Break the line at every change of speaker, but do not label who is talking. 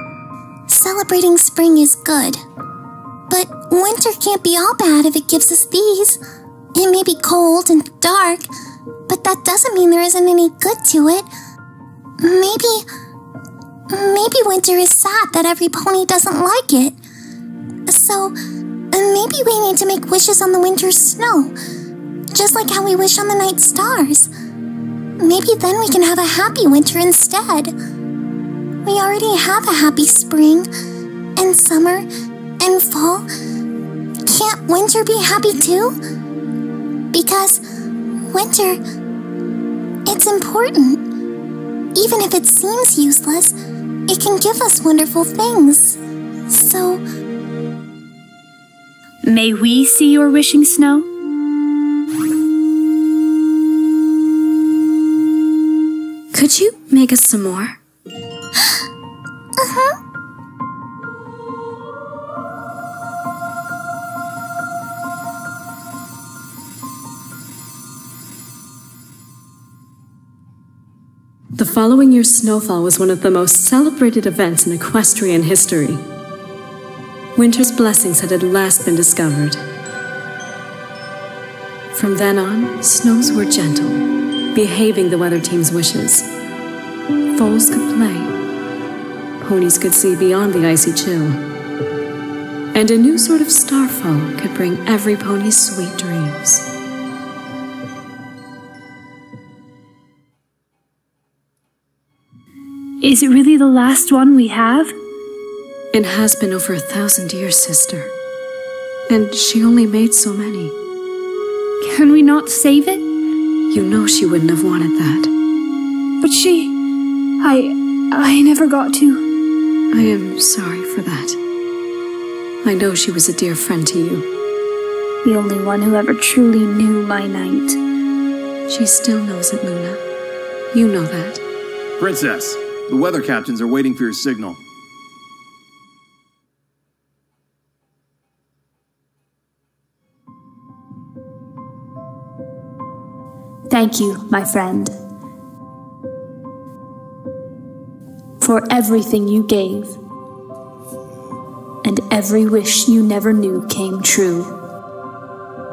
Celebrating spring is good, but winter can't be all bad if it gives us these. It may be cold and dark, but that doesn't mean there isn't any good to it. Maybe. Maybe winter is sad that every pony doesn't like it. So, maybe we need to make wishes on the winter snow, just like how we wish on the night stars. Maybe then we can have a happy winter instead. We already have a happy spring, and summer, and fall. Can't winter be happy too? Because winter, it's important. Even if it seems useless, it can give us wonderful things. So,
May we see your wishing snow?
Could you make us some more? Following year's snowfall was one of the most celebrated events in equestrian history. Winter's blessings had at last been discovered. From then on, snows were gentle, behaving the weather team's wishes. Foals could play, ponies could see beyond the icy chill, and a new sort of starfall could bring every pony sweet dreams.
Is it really the last one we have?
It has been over a thousand years, sister. And she only made so many.
Can we not save it?
You know she wouldn't have wanted that.
But she. I. I never got to.
I am sorry for that. I know she was a dear friend to you.
The only one who ever truly knew my night.
She still knows it, Luna. You know that.
Princess, the weather captains are waiting for your signal.
Thank you, my friend. For everything you gave. And every wish you never knew came true.